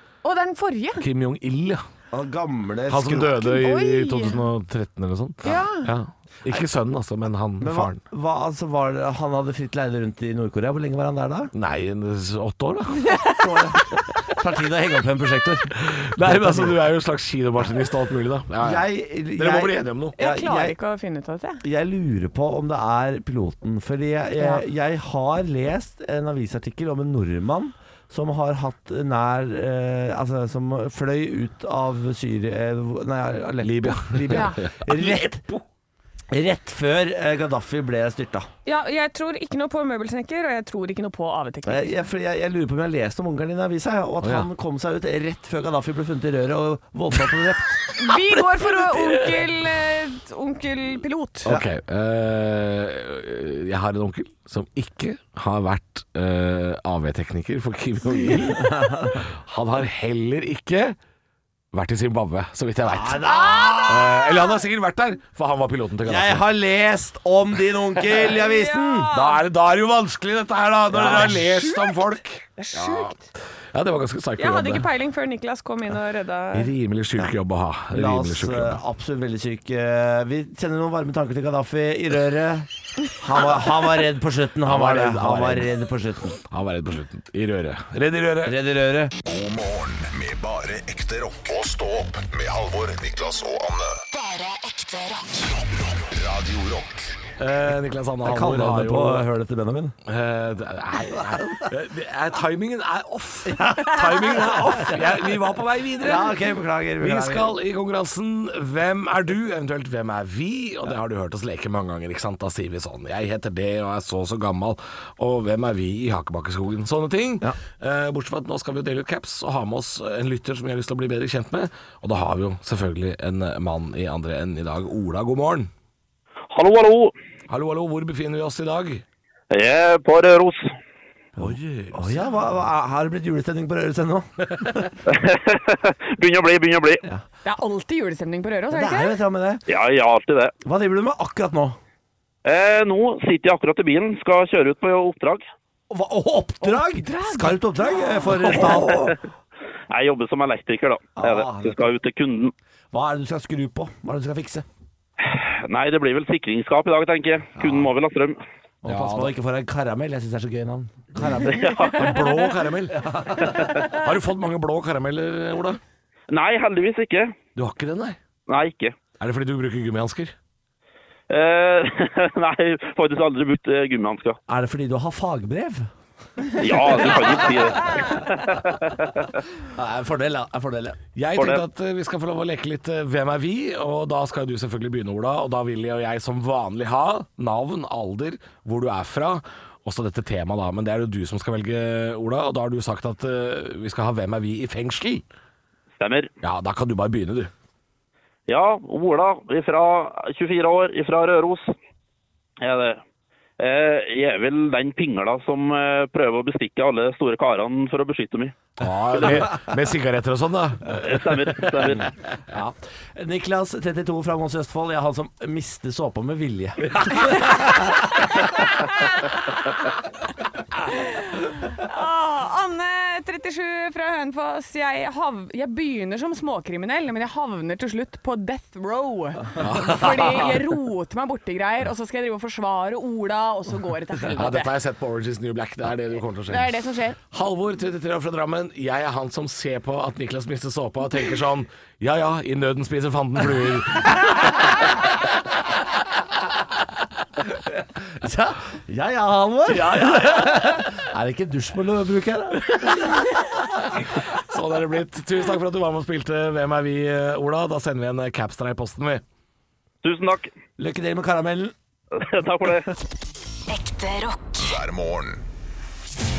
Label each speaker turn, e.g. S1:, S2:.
S1: Og det er den forrige.
S2: Kim Jong-il, ja.
S3: Han gamle
S2: Han som døde i, i
S1: Oi.
S2: 2013 eller noe sånt.
S1: Ja.
S2: Ja. Ikke sønnen, altså, men han
S3: Men hva,
S2: faren.
S3: hva, altså, var det, han hadde fritt leide rundt i Nord-Korea. Hvor lenge var han der da?
S2: Nei, en- åtte år, da.
S3: Tar tid å henge opp en prosjektor.
S2: Nei, men altså, du er jo en slags kinomaskinist og alt mulig, da. Ja, ja.
S3: Jeg, jeg,
S2: Dere må bli enige om noe.
S1: Jeg
S3: Ja,
S1: klarer
S3: jeg-
S1: ikke å finne ut av det.
S3: jeg lurer på om det er piloten. Fordi jeg, jeg, jeg har lest en avisartikkel om en nordmann som har hatt nær eh, Altså som fløy ut av Syria eh, hvor- Nei, Aleppo.
S2: Libya.
S3: Libya. Rett, rett før eh, Gaddafi ble styrta.
S1: Ja, jeg tror ikke noe på møbelsnekker, og jeg tror ikke noe på
S3: Jeg,
S1: AV-teknikk.
S3: jeg, for jeg, jeg lurer på om jeg har lest om onkelen din i avisa, jeg, og at
S2: Å, ja.
S3: han kom seg ut rett før Gaddafi ble funnet i røret og voldtatt og drept.
S1: Vi går for onkel, eh, onkel pilot.
S2: Ok, eh, jeg har en onkel som ikke har vært eh, AV-tekniker for Kim Jong-il. Han har heller ikke vært i Zimbabwe, så vidt jeg veit. eller han har sikkert vært der, for han var piloten til
S3: Jeg
S2: Gaddafi.
S3: har lest om din onkel i avisen!
S2: Da er, det, da er det jo vanskelig dette her, da, når dere har lest om folk.
S1: Det er sjukt.
S2: Ja, det var ganske psycho.
S1: Jeg hadde
S2: jobb,
S1: ikke
S2: det.
S1: peiling før Niklas kom inn og redda
S2: Rimelig sjuk jobb å ha.
S3: La oss
S2: Rimelig sjuk jobb.
S3: eh, absolutt veldig syk eh, Vi sender noen varme tanker til Gaddafi i røret. Han var, han var redd på slutten. Han, var, det. Han var redd på slutten.
S2: Han var redd på slutten. I røret. Redd i røret.
S3: Redd i røret.
S4: God morgen med bare ekte rock. Og stå opp med Halvor, Niklas og Anne.
S5: Bare ekte rock.
S4: Rock, rock. Radio Rock.
S2: Eh, Niklas Hanne
S3: Jeg
S2: Halvor
S3: kaller
S2: har
S3: han
S2: jo
S3: på hølet til Benjamin.
S2: Eh, det er- nei, nei. Det er- Timingen er off! Timingen er off Jeg, Vi var på vei videre.
S3: Ja, ok, beklager.
S2: Vi
S3: beklager.
S2: skal i konkurransen Hvem er du, eventuelt hvem er vi? Og det har du hørt oss leke mange ganger, ikke sant? Da sier vi sånn Jeg heter det og er så og så gammel, og hvem er vi i Hakebakkeskogen? Sånne ting.
S3: Ja.
S2: Eh, bortsett fra at nå skal vi jo dele ut caps og ha med oss en lytter som vi har lyst til å bli bedre kjent med. Og da har vi jo selvfølgelig en eh, mann i andre enden i dag. Ola, god morgen.
S6: Hallo, hallo.
S2: Hallo, hallo, hvor befinner vi oss i dag?
S6: Jeg er på Røros.
S3: Å ja, hva, hva, har det blitt julestemning på Røros ennå?
S6: Begynner å bli, begynner å bli.
S1: Det er alltid julestemning på Røros,
S3: Det
S1: er det
S3: er jo
S1: ikke?
S3: et eller annet med det.
S6: Ja, ja, alltid det.
S3: Hva driver du med akkurat nå?
S6: Eh, nå sitter jeg akkurat i bilen, skal kjøre ut på oppdrag.
S3: Hva, å, oppdrag? Skarpt oppdrag eh, for stat.
S6: Jeg jobber som elektriker, da. Det er det.
S3: Ah,
S6: Så skal jeg ut til kunden.
S3: Hva er det du skal skru på? Hva er det du skal fikse?
S6: Nei, det blir vel sikringsskap i dag, tenker jeg. Kunden må vel ha strøm.
S3: Og pass på at du ikke får en karamell. Jeg syns det er så gøy navn. Karamell.
S2: Blå karamell. Har du fått mange blå karameller, Ola?
S6: Nei, heldigvis ikke.
S2: Du har ikke det, nei?
S6: Nei, ikke.
S2: Er det fordi du bruker gummihansker?
S6: Eh, nei, faktisk aldri brukt eh, gummihansker.
S3: Er det fordi du har fagbrev?
S6: Ja, du kan ikke si det.
S3: Det er en fordel, ja. Det er en fordel, ja.
S2: Jeg
S6: For det.
S2: tenkte at eh, vi skal få lov å leke litt eh, Hvem er vi? Og da skal du selvfølgelig begynne, Ola. Og da vil jeg og jeg som vanlig ha navn, alder, hvor du er fra. Også dette temaet, da. Men det er jo du som skal velge, Ola. Og da har du sagt at eh, vi skal ha Hvem er vi i fengsel?
S6: Stemmer.
S2: Ja, da kan du bare begynne, du.
S6: Ja, Ola, ifra 24 år, ifra Røros. Er det. Eh, jeg er vel den pingla som eh, prøver å bestikke alle store karene for å beskytte meg.
S2: Ja, med, med sigaretter og sånn, da.
S6: Det Stemmer. stemmer.
S3: Ja. Niklas, 32 fra Mons i Østfold. Jeg er han som mister såpa med vilje.
S1: Ah, Anne, 37 fra Hønefoss. Jeg, hav- jeg begynner som småkriminell, men jeg havner til slutt på death row. Fordi jeg roter meg borti greier, og så skal jeg drive og forsvare Ola, og så går det
S2: Ja,
S1: til
S2: dette
S1: helvete.
S2: har jeg sett på Orange is the New Black. Det er det du kommer til å se.
S1: Det er det som skjer.
S2: Halvor, 33 år fra Drammen. Jeg er han som ser på at Niklas mister såpa og tenker sånn Ja ja, i nøden spiser fanden fluer.
S3: Ja, ja, ja Halvor. er det ikke dusjmål å bruke her, da?
S2: Sånn er det blitt. Tusen takk for at du var med og spilte Hvem er vi, eh, Ola. Da sender vi en eh, caps til deg i posten, vi.
S6: Tusen takk.
S3: Lykke til med karamellen.
S6: Takk for det.
S5: Ekte rock.
S4: hver morgen.